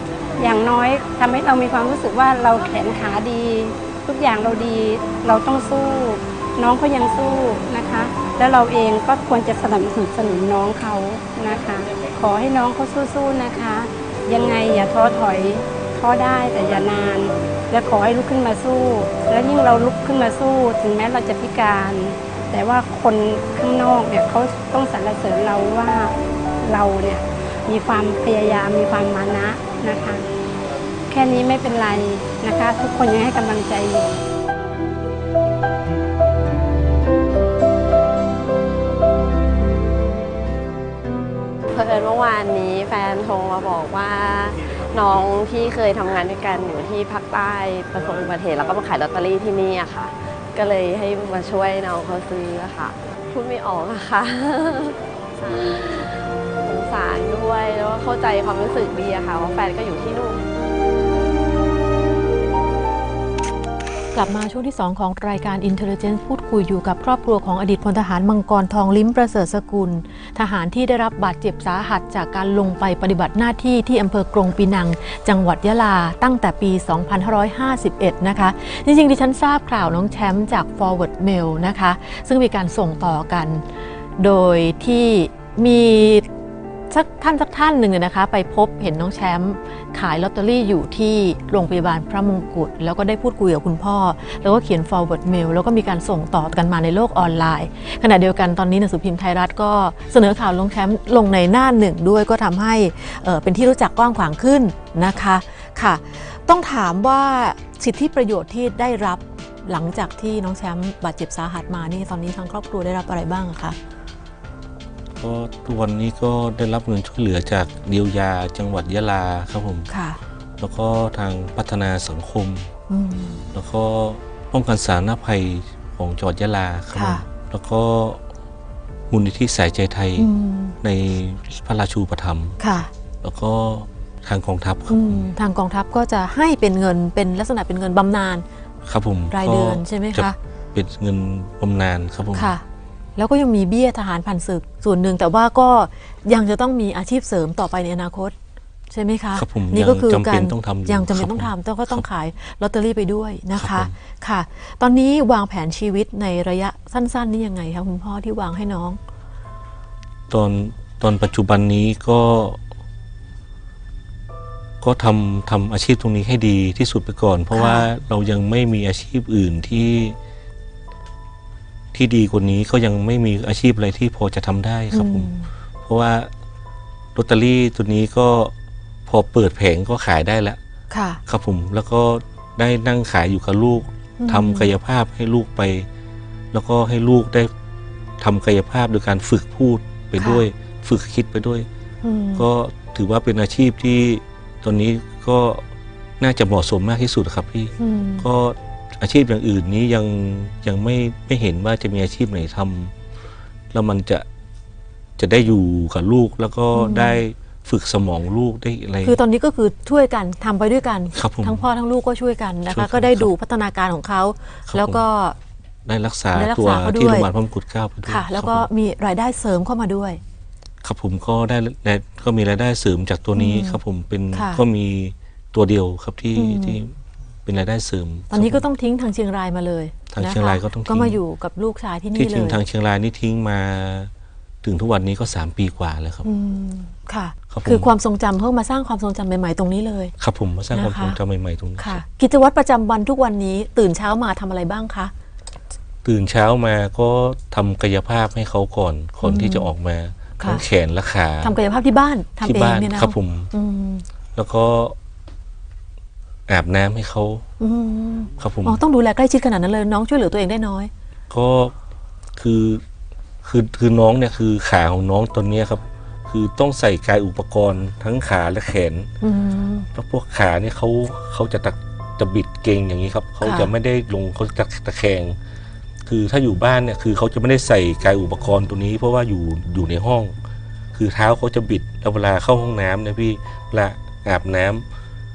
อย่างน้อยทำให้เรามีความรู้สึกว่าเราแขนขาดี ทุกอย่างเราดีเราต้องสู้ น้องเขายังสู้นะคะ แล้วเราเองก็ควรจะสนับสนุนน้องเขานะคะ ขอให้น้องเขาสู้ๆนะคะ ยังไงอย่าท้อถอยท้อได้แต่อย่านาน และขอให้ลุกขึ้นมาสู้ แล้วยิ่งเราลุกขึ้นมาสู้ ถึงแม้เราจะพิการ แต่ว่าคนข้างนอกเนี่ยเขาต้องสรรเสริญเราว่าเราเนี่ยมีความพยายามมีความมานะนะคะ แค่นี้ไม่เป็นไรนะคะ ทุกคนยังให้กำลังใจอยู่ เพิ่นเมื่อวานนี้แฟนโทรมาบอกว่า น้องที่เคยทำงานด้วยกันอยู่ที่ภาคใต้ประสบอุบัติเหตุแล้วก็มาขายลอตเตอรี่ที่นี่อะค่ะ ก็เลยให้มาช่วยน้องเขาซื้ออะค่ะพูดไม่ออกอะค่ะสงสารด้วยแล้วก็เข้าใจความรู้สึกดีอะค่ะว่าแฟนก็อยู่ที่นู่น กลับมาช่วงที่ 2 ของรายการ Intelligence พูดคุยอยู่กับครอบครัวของอดีตพลทหารมังกรทองลิ้มประเสริฐสกุล ทหารที่ได้รับบาดเจ็บสาหัสจากการลงไปปฏิบัติหน้าที่ที่อำเภอกรงปีนัง จังหวัดยะลาตั้งแต่ปี 2551 นะคะ จริงๆ ดิฉันทราบข่าวน้องแชมป์จาก Forward Mail นะคะ ซึ่งมีการส่งต่อกัน โดยที่มี สักท่านสักท่านหนึ่งเนี่ยนะคะ ไปพบเห็นน้องแชมป์ขายลอตเตอรี่อยู่ที่โรงพยาบาลพระมงกุฎแล้วก็ได้พูดคุยกับคุณพ่อ แล้วก็เขียน forward mail แล้วก็มีการส่งต่อกันมาในโลกออนไลน์ ขณะเดียวกันตอนนี้หนังสือพิมพ์ไทยรัฐก็เสนอข่าวลงแชมป์ลงในหน้าหนึ่งด้วยก็ทำให้เเป็นที่รู้จักกว้างขวางขึ้นนะคะค่ะต้องถามว่าสิทธิประโยชน์ที่ได้รับหลังจากที่น้องแชมป์บาดเจ็บสาหัสมานี่ตอนนี้ทางครอบครัวได้รับอะไรบ้างคะ ก็ทุกวันนี้ก็ได้รับเงินช่วยเหลือจากเดียวยาจังหวัดยะลาครับผม ค่ะ แล้วก็ทางพัฒนาสังคม อืม แล้วก็ป้องกันสาธารณภัยของจังหวัดยะลาครับผมค่ะแล้วก็มูลนิธิสายใจไทยอืม ในพระราชูปถัมภ์ค่ะ แล้วก็ทางกองทัพครัอืบมทางกองทัพก็จะให้เป็นเงินเป็นลักษณะเป็นเงินบำนาญครับผมรายเดือนใช่ไหมจคะ เป็นเงินบำนาญครับผม ค่ะ แล้วก็ยังมีเบี้ยทหารผ่านศึกส่วนหนึ่งแต่ว่าก็ยังจะต้องมีอาชีพเสริมต่อไปในอนาคต ใช่ไหมคะครับผมนี่ก็คือยังจำเป็การนต้องทำอยู่ยังจำเป็นครับต้องผมทำต้องก็ต้องครับขายลอตเตอรี่ไปด้วยนะครัคะบผมค่ะ ตอนนี้วางแผนชีวิตในระยะสั้น ๆ นี่ยังไงคะคุณพ่อที่วางให้น้อง ตอนตอนปัจจุบันนี้ก็ ก็ทำทำอาชีพตรงนี้ให้ดีที่สุดไปก่อน เพราะค่ะว่าเรายังไม่มีอาชีพอื่นที่ ที่ดีกว่านี้ก็ยังไม่มีอาชีพอะไรที่พอจะทำได้ครับผมอืมเพราะว่าลอตเตอรี่ตัวนี้ก็พอเปิดแผงก็ขายได้แล้วค่ะ ครับผม แล้วก็ได้นั่งขายอยู่กับลูกอืม ทำกายภาพให้ลูกไป แล้วก็ให้ลูกได้ทำกายภาพโดยการฝึกพูดไปด้วย ฝึกคิดไปด้วย อืมก็ถือว่าเป็นอาชีพที่ตอนนี้ก็น่าจะเหมาะสมมากที่สุดครับพี่ อืมก็ อาชีพอย่างอื่นนี้ยังยังไม่ไม่เห็นว่าจะมีอาชีพไหนทำแล้วมันจะจะได้อยู่กับลูกแล้วก็ได้ฝึกสมองลูกได้อะไร คือตอนนี้ก็คือช่วยกันทำไปด้วยกัน ครับผมทั้งพ่อทั้งลูกก็ช่วยกันนะช่วยคะกันก็ได้ครับดูพัฒนาการของเขา ครับแล้วก็ได้รักษาได้รักษาตัวเขาด้วย ที่โรงพยาบาลพระมงกุฎเกล้าไปด้วยค่ะ แล้วก็ครับผมมีรายได้เสริมเข้ามาด้วย ครับผมก็ได้ได้ก็มีรายได้เสริมจากตัวนี้อืมครับผมเป็นค่ะก็มีตัวเดียวครับที่อืมที่ เป็นรายได้เสริมตอนนี้คก็รับผมต้องทิ้งทางเชียงรายมาเลยทางนะคะเชียงรายก็ต้องทิ้งก็มาอยู่กับลูกชายที่ที่นี่เลทิ้งยทางเชียงรายนี่ทิ้งมา ถึงทุกวันนี้ก็ 3 ปีกว่าแล้วครับอืมค่ะครับผมคือความทรงจำเพิ่งมาสร้างความทรงจำใหม่ๆตรงนี้เลยครับผมมาสร้างความนะคะทรงจำใหม่ๆตรงนี้ค่ะ กิจวัตรประจำวันทุกวันนี้ ตื่นเช้ามาทำอะไรบ้างคะตื่นเช้ามาก็ทำกายภาพให้เขาก่อนก่อนอืมที่จะออกมาค่ะทั้งแขนและขาทำกายภาพที่บ้านทำที่เองบ้านเนี่ยนะครับผมอืมแล้วก็ อาบน้ำให้เขาอืมครับผมอ๋อต้องดูแลใกล้ชิดขนาดนั้นเลย น้องช่วยเหลือตัวเองได้น้อย ก็คือคือคือน้องเนี่ยคือขาของน้องตอนเนี้ยครับ คือต้องใส่กายอุปกรณ์ทั้งขาและแขนอืมแล้วพวกขาเนี่ยเขาเขาจะตะจะบิดเกรงอย่างนี้ครับเขาค่ะจะไม่ได้ลงเขาจะตะแคง คือถ้าอยู่บ้านเนี่ยคือเขาจะไม่ได้ใส่กายอุปกรณ์ตัวนี้ เพราะว่าอยู่อยู่ในห้อง คือเท้าเขาจะบิดแล้วเวลาเข้าห้องน้ำเนี่ยพี่เวลาอาบน้ำ